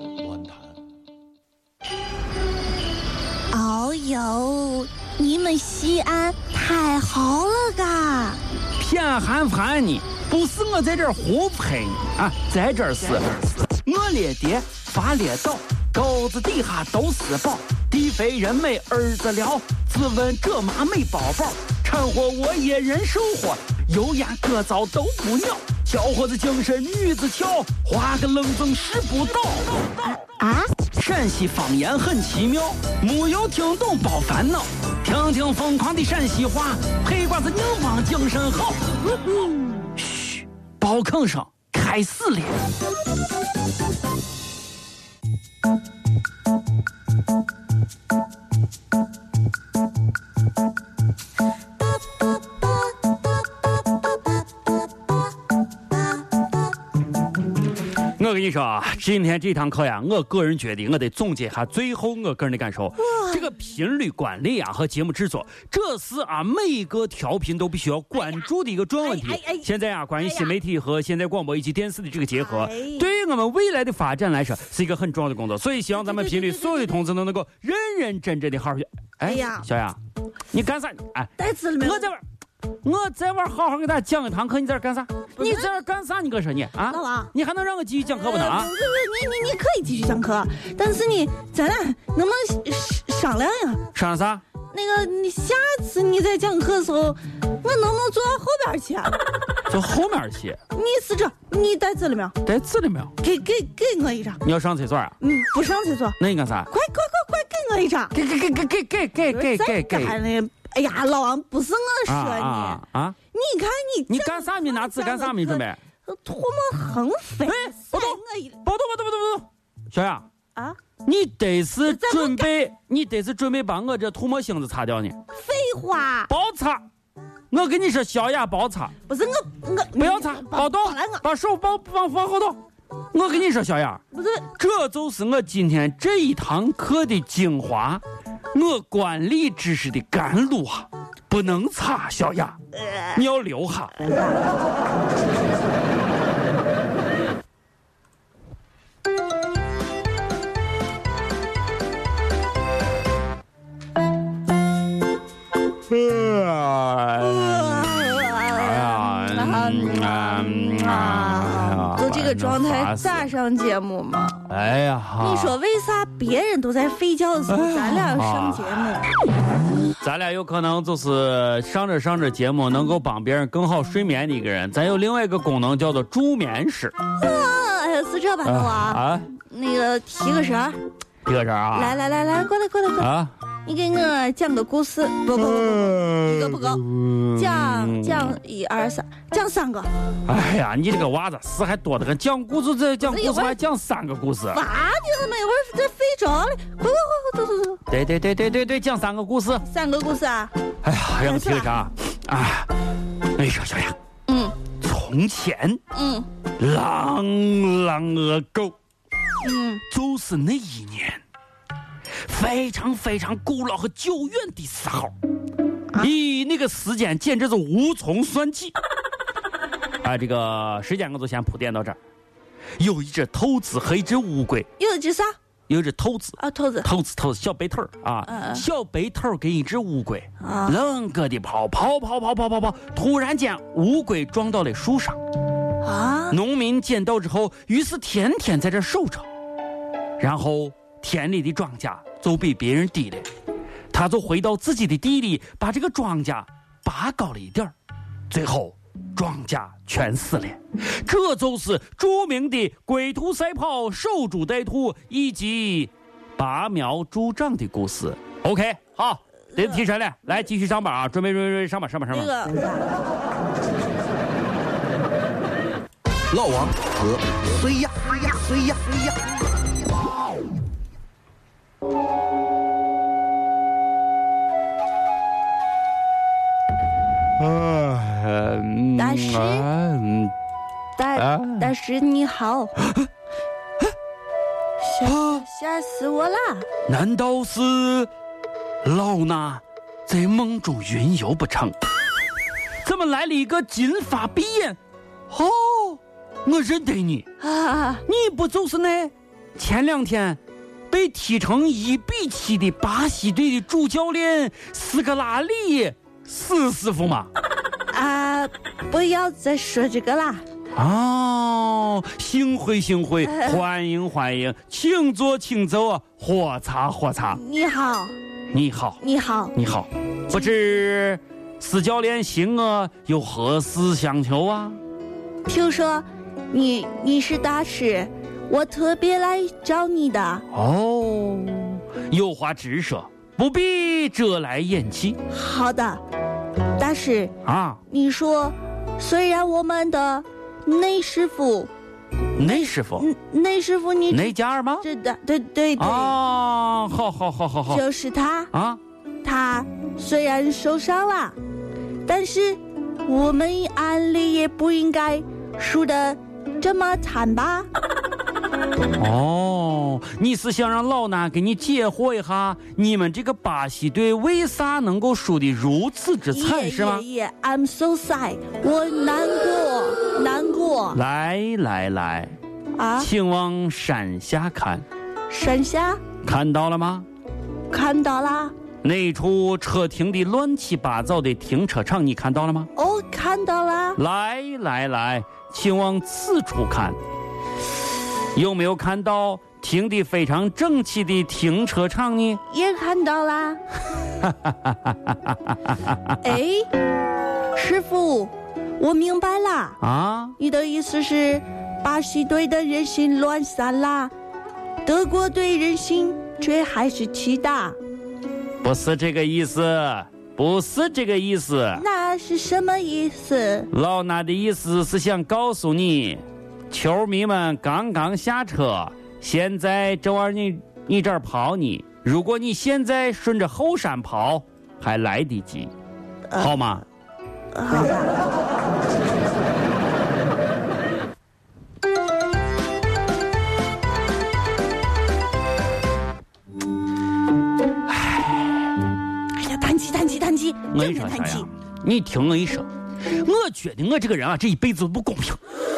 乱谈。哦呦，你们西安太好了嘎！偏寒寒你，不是我在这儿胡喷你啊，在这儿是，我列爹发列倒，沟子底下都是宝，地肥人美儿子了，自问这妈没宝宝，掺和我也人生活，油盐各糟都不尿，小伙子精神女子俏，花个愣风拾不到。啊，陕西方言很奇妙，没有听懂别烦恼，听听疯狂的陕西话，黑瓜子硬邦精神好。嘘，包吭声开始了。我跟你说啊，今天这堂课呀，我个人觉得我得总结一下最后我个人的感受。这个频率管理啊和节目制作，这是啊每一个调频都必须要关注的一个重要问题哎呀哎哎哎。现在啊，关于新媒体和现在广播以及电视的这个结合哎，对于我们未来的发展来说是一个很重要的工作。所以希望咱们频率所有的同志都能够认认真真的好好学。哎哎呀小杨，你干啥呢？哎，带刺了没有我？在玩，我在玩，好好给大家讲一堂课，你在这干啥？你在这干啥？你跟我说你啊老王？你还能让我继续讲课不能啊呃？你你你你可以继续上课，但是你咱俩能不能商商量呀？商量啥？那个，你下次你在讲课的时候，我能不能坐到后边去啊？坐后面去，你是这，你带刺了没有？带字了没有？给给给我一张。你要上厕所啊？嗯，不上厕所，那你干啥？快快快快给我一张。给给给给给给给给给再给！呢？哎呀，老王，不是我说你，啊啊！你看你你这干啥？么你拿纸干啥？没准备？唾沫横飞。哎不动我一别动！别动！别动！别动！小杨，啊，你得是准备，你得是准备把我这涂抹星子擦掉呢，废话，包擦。我跟你说，小雅包擦，不是我我不要擦，包动来我，把手包往往后动。我跟你说，小雅，不是这就是我今天这一堂课的精华，我管理知识的甘露啊，不能擦，小雅，你要留下。啊嗯啊就这个状态烦死了咋上节目嘛？哎呀，你说为啥别人都在睡觉的时候，咱俩要上节目？咱俩有可能就是上着上着节目，能够帮别人更好睡眠的一个人。咱有另外一个功能叫做助眠师。啊，是这吧，老王，啊，那个提个神儿，这个人啊，来来来来，过来过来过来，啊，你给我讲个故事，不不不不。一个不够讲讲一二三，讲三个哎呀，你这个娃子事还多得很，讲故事这讲故事还讲三个故事。娃你怎么一会儿再睡着啊了？快快快快走走走，对对对对对对，讲三 个故事。三个故事啊，哎呀，让我提个啥？啊，哎呀，小呀，嗯从前嗯浪浪个狗。嗯，就是那一年，非常非常古老和久远的时候，啊咦、那个时间简直是无从算起。 啊，这个时间我就先铺垫到这儿。有一只兔子和一只乌龟，又一只啥有一只兔子，啊？兔子兔子兔子小白兔儿啊，嗯嗯小白兔儿跟一只乌龟，啊愣个的跑跑跑跑跑跑跑，突然间乌龟撞到了树上。 啊农民捡到之后，于是天天在这守着，然后田里的庄稼就比别人低了，他就回到自己的地里，把这个庄稼拔高了一点儿，最后庄稼全死了。这就是著名的龟兔赛跑、守株待兔以及拔苗助长的故事。OK，好，得提神了，来继续上班啊！准备准备准备上班上班上那班。个老王和谁呀？谁呀？谁呀？谁呀？呃嗯大师嗯大啊大师你好，吓吓死我啦！难道是老衲在梦中云游不成？这么来了一个金发碧眼，哦，我认得你，啊，你不就是那前两天被踢成一比七的巴西队的主教练斯科拉里史师傅吗？啊，不要再说这个啦！哦，幸会幸会， 欢迎欢迎，请坐请坐啊，喝茶喝茶。你好，你好，你好，你好，不知史教练寻我有啊何事相求啊？听说你你是大使，我特别来找你的。哦，有话直说，不必遮来掩去好的，大使，啊。你说，虽然我们的内师傅，内师傅，嗯内师傅你内加尔吗？知道，对对对，啊，好好好好好就是他，啊，他虽然受伤了，但是我们按理也不应该输的这么惨吧？哦，你是想让老衲给你解惑一下，你们这个巴西队为啥能够输得如此之惨，是吗？爷爷，I'm so sad，我难过，难过来来来，啊！请往山下看，山下看到了吗？看到啦，那处车停的乱七八糟的停车场，你看到了吗？哦，看到啦，来来来，请往此处看，有没有看到停的非常整齐的停车场呢？也看到 啦。哎，师傅，我明白啦，啊，你的意思是巴西队的人心乱散啦，德国队人心却还是齐大，不是这个意思，不是这个意思。那是什么意思？老衲的意思是想告诉你，球迷们刚刚下车，现在正往你你这儿跑呢。如果你现在顺着后山跑，还来得及，呃好吗？好吧，哎呀，叹气叹气叹气，我真跟你的说叹啥气呀，？你听我一说，我觉得我这个人啊，这一辈子不公平。